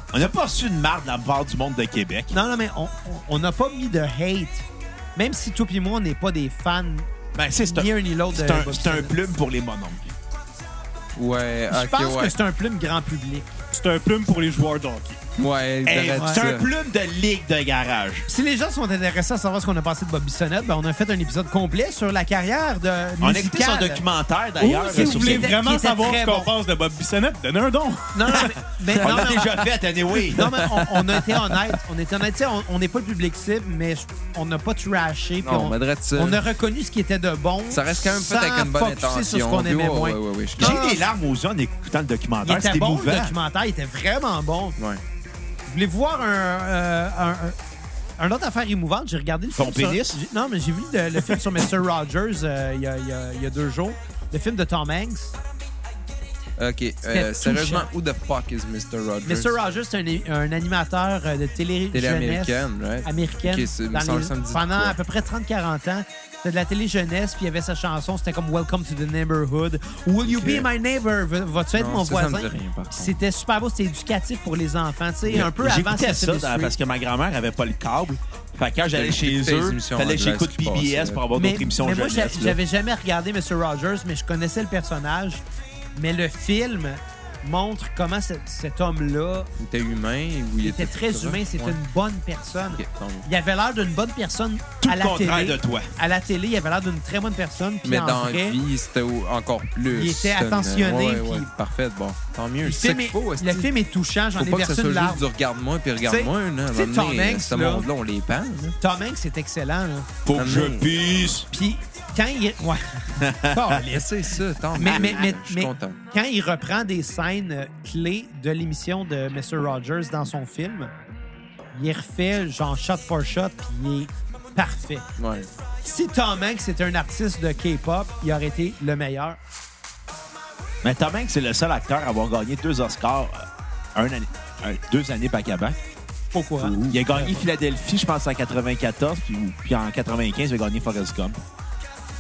On n'a pas reçu de marre de la part du monde de Québec. Non, non, mais on- on- on n'a pas mis de hate. Même si toi et moi, on n'est pas des fans Ben, c'est c'est ni un, un ni l'autre de c'est un- Bobby c'est un Sonnette. plume pour les mononcles. Ouais, Je ok, pense que ouais. c'est un plume grand public. C'est un plume pour les joueurs de hockey. Ouais, Hey, t'arrêtes c'est ça. un plume de ligue de garage. Si les gens sont intéressés à savoir ce qu'on a passé de Bobby Sonnette, ben on a fait un épisode complet sur la carrière de On a écouté musicale. son documentaire d'ailleurs. Ou, euh, si vous sur voulez ses- qui vraiment était savoir très ce qu'on bon. pense de Bob Bissonnette, donnez un don. Non, non, mais, mais On non, l'a mais- déjà fait, anyway. non, mais on, on a été honnête. On était honnête. Tu sais, on- On n'est pas le public cible, mais je- on n'a pas trashé. puis Non, on, mais drette ça. on a reconnu ce qui était de bon. Euh, Ça reste quand même fait sans avec une bonne focuser intention. sur ce qu'on Puis, aimait ouais, moins. ouais, ouais, ouais, je J'ai comprends. eu des larmes aux yeux en écoutant le Ah. Il documentaire. était Ah, C'était bon, le émouvant. documentaire. Il était vraiment bon. Ouais. Vous voulez voir un, euh, un- un- un autre affaire émouvante? J'ai regardé le Son film. sur- pénis? j'ai- Non, mais j'ai vu le, le film sur Mr. Rogers euh, il y, a, il y a- il y a deux jours. Le film de Tom Hanks. Ok, euh, touchant. sérieusement, who the fuck is Mr. Rogers? Mr. Rogers, c'est un, un animateur euh, de télé, Télé jeunesse américaine, right? américaine Ok, c'est- dans ça, les- ça me dit de pendant quoi. à peu près 30-40 ans. C'était de la télé jeunesse, puis il y avait sa chanson, c'était comme Welcome to the Neighborhood. Will you Ok. be my neighbor? V- Vas-tu être Non, mon ça, ça me voisin? dit rien, par contre. C'était super beau, c'était éducatif pour les enfants, tu sais, un peu avant J'écoutais ça Sesame dans- Street. parce que ma grand-mère avait pas le câble. Fait que quand j'allais chez J'écoutais les eux, émissions j'allais chez anglaises Coup de qui PBS passaient. pour avoir d'autres émissions mais moi, j'a- jeunesse. là. j'avais jamais regardé Mr. Rogers, mais je connaissais le personnage. Mais le film, montre comment ce- cet homme-là Il était humain ou il, était très humain, c'était Ouais. une bonne personne. Ok, tant mieux. Il avait l'air d'une bonne personne Tout à le la contraire télé. de toi. À la télé, il avait l'air d'une très bonne personne. Puis Mais en dans vrai, la vie, c'était au- encore plus. il était euh, attentionné, ouais, ouais, puis- Parfait, bon. Tant mieux. le C'est ça film, qu'il est, faut. le esti. film est touchant. J'en Faut ai pas que versé ce une soit juste larme. du regarde-moi puis regarde-moi. là. À un tu sais, moment donné, Tom Hanks, Ce là- monde-là, on les hein. pend. là. Tom Hanks, c'est excellent. là. Faut que Non, je mais- pisse. Puis quand il... Ouais. Bon, Mais c'est ça, tant Mais, mieux. mais, mais, je suis mais content. quand il reprend des scènes euh, clés de l'émission de Mr. Rogers dans son film, il refait genre shot for shot, puis il est parfait. Ouais. Si Tom Hanks était un artiste de K-pop, il aurait été le meilleur. Mais Tom Hanks, c'est le seul acteur à avoir gagné deux Oscars euh, un année- un- deux années back à back. Pourquoi? Il a gagné Philadelphie, je pense, en 94, puis, puis en 95, il a gagné Forrest Gump.